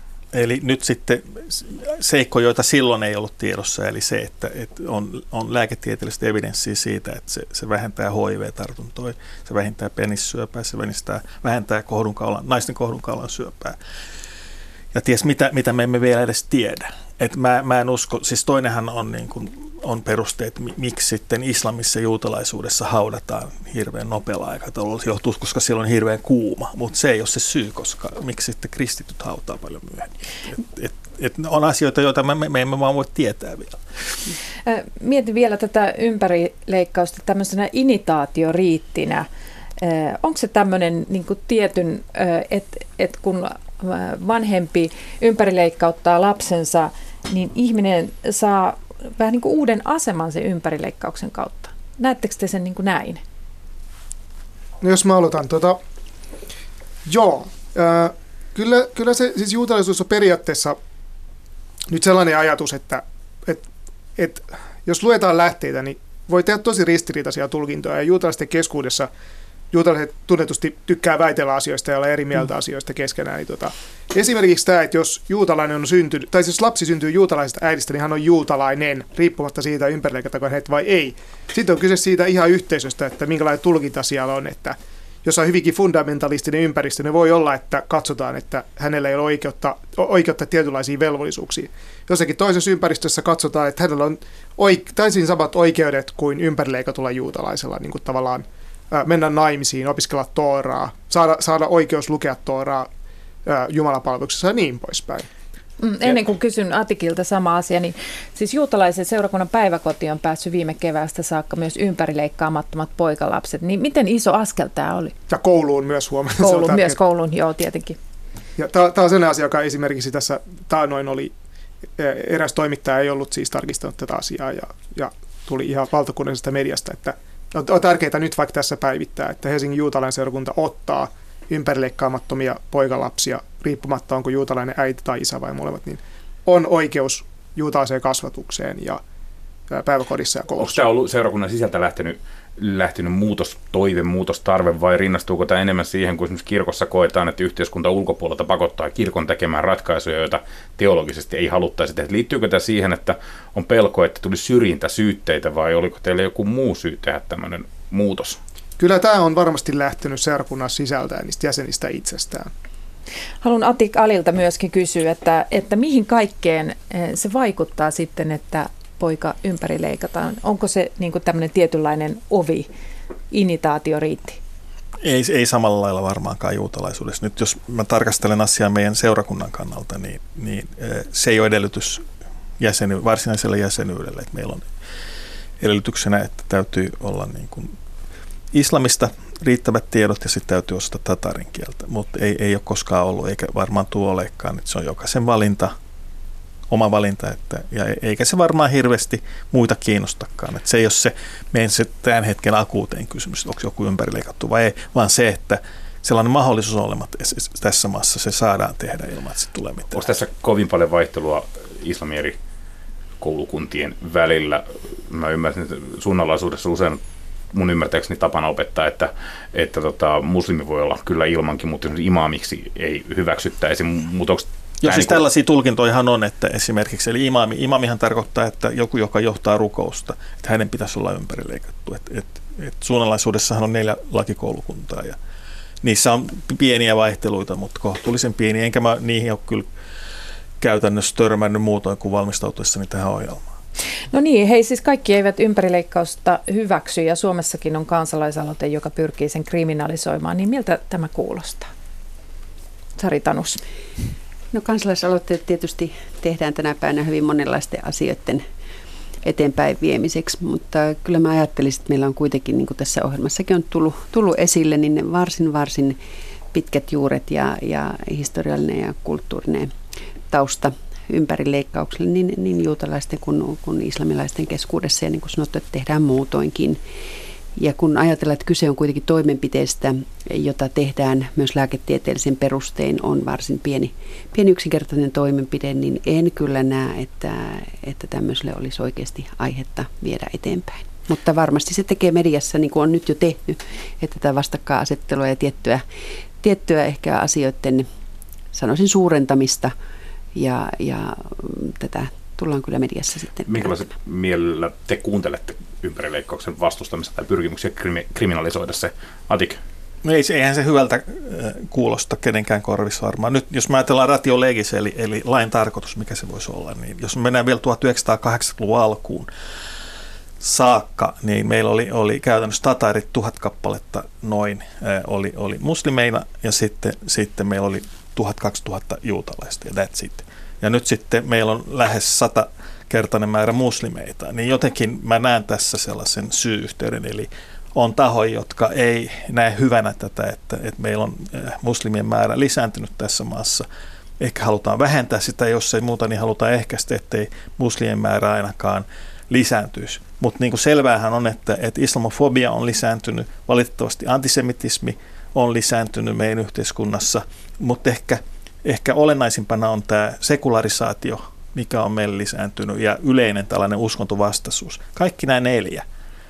Eli nyt sitten seikko, joita silloin ei ollut tiedossa, eli se, että, että on, on lääketieteellistä evidenssiä siitä, että se, se vähentää HIV-tartuntoja, se vähentää penissyöpää, se vähentää, vähentää kohdunkaulan, naisten kohdunkaulan syöpää. Ja ties mitä, mitä me emme vielä edes tiedä. Et mä, mä en usko, siis toinenhan on niin kuin on perusteet, miksi sitten islamissa ja juutalaisuudessa haudataan hirveän nopealla aikataululla. Johtuu, koska siellä on hirveän kuuma, mutta se ei ole se syy, koska miksi sitten kristityt hautaa paljon myöhemmin. Et, et, et on asioita, joita me, me emme vaan voi tietää vielä. Mietin vielä tätä ympärileikkausta tämmöisenä initaatioriittinä. Onko se tämmöinen niin tietyn, että et kun vanhempi ympärileikkauttaa lapsensa, niin ihminen saa vähän niin kuin uuden aseman sen ympärileikkauksen kautta. Näettekö te sen niin kuin näin? No jos mä aloitan. Tota, joo, ää, kyllä, kyllä se siis juutalaisuus on periaatteessa nyt sellainen ajatus, että et, et, jos luetaan lähteitä, niin voi tehdä tosi ristiriitaisia tulkintoja. Ja juutalaisten keskuudessa juutalaiset tunnetusti tykkää väitellä asioista ja olla eri mieltä mm. asioista keskenään. Niin tota, esimerkiksi tämä, että jos juutalainen on syntynyt, tai siis lapsi syntyy juutalaisesta äidistä, niin hän on juutalainen, riippumatta siitä ympärileikataanko hänet vai ei. Sitten on kyse siitä ihan yhteisöstä, että minkälainen tulkinta siellä on, että jos on hyvinkin fundamentalistinen ympäristö, niin voi olla, että katsotaan, että hänellä ei ole oikeutta, oikeutta tietynlaisiin velvollisuuksiin. Jossakin toisessa ympäristössä katsotaan, että hänellä on oik- täysin samat oikeudet kuin ympärileikatulla juutalaisella, niin kuin tavallaan mennä naimisiin, opiskella Tooraa, saada, saada oikeus lukea Tooraa Jumalapalveluksessa ja niin poispäin. Mm, ennen kuin kysyn Atikilta sama asia, niin siis juutalaisen seurakunnan päiväkoti on päässyt viime keväästä saakka myös ympärileikkaamattomat poikalapset. Niin miten iso askel tämä oli? Ja kouluun myös huomenna. Kouluun, myös kouluun, joo tietenkin. Ja tämä on sellainen asia, joka esimerkiksi tässä taanoin oli, eräs toimittaja ei ollut siis tarkistanut tätä asiaa ja, ja tuli ihan valtakunnallisesta mediasta, että – on tärkeää nyt vaikka tässä päivittää, että Helsingin juutalainen seurakunta ottaa ympärileikkaamattomia poikalapsia, riippumatta onko juutalainen äiti tai isä vai molemmat, niin on oikeus juutalaiseen kasvatukseen ja päiväkodissa ja koulussa. Onko tämä ollut seurakunnan sisältä lähtenyt lähtenyt muutostoive, muutostarve vai rinnastuuko tämä enemmän siihen, kun esimerkiksi kirkossa koetaan, että yhteiskunta ulkopuolelta pakottaa kirkon tekemään ratkaisuja, joita teologisesti ei haluttaisi tehdä. Liittyykö tämä siihen, että on pelko, että tuli syrjintäsyytteitä vai oliko teillä joku muu syy tehdä tämmöinen muutos? Kyllä tämä on varmasti lähtenyt seurakunnan sisältä ja niistä jäsenistä itsestään. Haluan Atik Alilta myöskin kysyä, että, että mihin kaikkeen eh, se vaikuttaa sitten, että poika ympärileikataan? Onko se niin kuin tämmöinen tietynlainen ovi initaatio riitti? Ei, ei samalla lailla varmaankaan juutalaisuudessa. Nyt jos mä tarkastelen asiaa meidän seurakunnan kannalta, niin, niin se ei ole edellytys jäseny, varsinaiselle jäsenyydelle. Että meillä on edellytyksenä, että täytyy olla niin kuin islamista riittävät tiedot ja sitten täytyy osata tatarin kieltä, mutta ei, ei ole koskaan ollut eikä varmaan tule olekaan. Että se on jokaisen valinta, oma valinta, että, ja e, eikä se varmaan hirveästi muita kiinnostakaan. Että se ei ole se meidän se tämän hetken akuutein kysymys, että onko joku ympärileikattu vai ei, vaan se, että sellainen mahdollisuus on olematta tässä maassa, se saadaan tehdä ilman, että se tulee mitään. Onko tässä kovin paljon vaihtelua islamieri koulukuntien välillä? Mä ymmärsin, että suunnanlaisuudessa usein mun ymmärtääkseni tapana opettaa, että, että tota, muslimi voi olla kyllä ilmankin, mutta imaamiksi ei hyväksyttäisi. Mutta onko Joo, siis niin tällaisia tulkintojahan on, että esimerkiksi, eli imami, imamihan tarkoittaa, että joku, joka johtaa rukousta, että hänen pitäisi olla ympärileikattu. Et, et, et suunnanlaisuudessahan on neljä lakikoulukuntaa ja niissä on pieniä vaihteluita, mutta kohtuullisen pieniä, enkä mä niihin ole kyllä käytännössä törmännyt muutoin kuin valmistautuessani tähän ohjelmaan. No niin, hei siis kaikki eivät ympärileikkausta hyväksy ja Suomessakin on kansalaisaloite, joka pyrkii sen kriminalisoimaan. Niin miltä tämä kuulostaa? Sari Tanus. No kansalaisaloitteet tietysti tehdään tänä päivänä hyvin monenlaisten asioiden eteenpäin viemiseksi, mutta kyllä mä ajattelisin, että meillä on kuitenkin, niin kuin tässä ohjelmassakin on tullut, tullut esille, niin varsin varsin pitkät juuret ja, ja historiallinen ja kulttuurinen tausta ympärileikkaukselle niin, niin juutalaisten kuin, kuin islamilaisten keskuudessa ja niin kuin sanottu, että tehdään muutoinkin. Ja kun ajatellaan, että kyse on kuitenkin toimenpiteestä, jota tehdään myös lääketieteellisen perustein, on varsin pieni, pieni yksinkertainen toimenpide, niin en kyllä näe, että, että tämmöiselle olisi oikeasti aihetta viedä eteenpäin. Mutta varmasti se tekee mediassa, niin kuin on nyt jo tehnyt, että tätä vastakkainasettelua ja tiettyä, tiettyä ehkä asioiden, sanoisin suurentamista ja, ja tätä tullaan kyllä mediassa sitten. Minkälaiset mielellä te kuuntelette ympärileikkauksen vastustamista tai pyrkimyksiä krimi- kriminalisoida se? Atik? No ei, eihän se hyvältä kuulosta kenenkään korvissa varmaan. Nyt jos me ajatellaan ratio legis, eli, eli lain tarkoitus, mikä se voisi olla, niin jos me mennään vielä 1980-luvun alkuun saakka, niin meillä oli, oli käytännössä tatarit tuhat kappaletta noin oli, oli muslimeina ja sitten, sitten meillä oli 1000-2000 juutalaista ja that's it. Ja nyt sitten meillä on lähes 100 kertainen määrä muslimeita, niin jotenkin mä näen tässä sellaisen syy-yhteyden, eli on tahoja, jotka ei näe hyvänä tätä, että, että meillä on eh, muslimien määrä lisääntynyt tässä maassa. Ehkä halutaan vähentää sitä, jos ei muuta, niin halutaan ehkäistä, ettei muslimien määrä ainakaan lisääntyisi. Mutta niin selväähän on, että, että islamofobia on lisääntynyt, valitettavasti antisemitismi on lisääntynyt meidän yhteiskunnassa, mutta ehkä, ehkä olennaisimpana on tämä sekularisaatio, mikä on meillä lisääntynyt, ja yleinen tällainen uskontovastaisuus. Kaikki nämä neljä.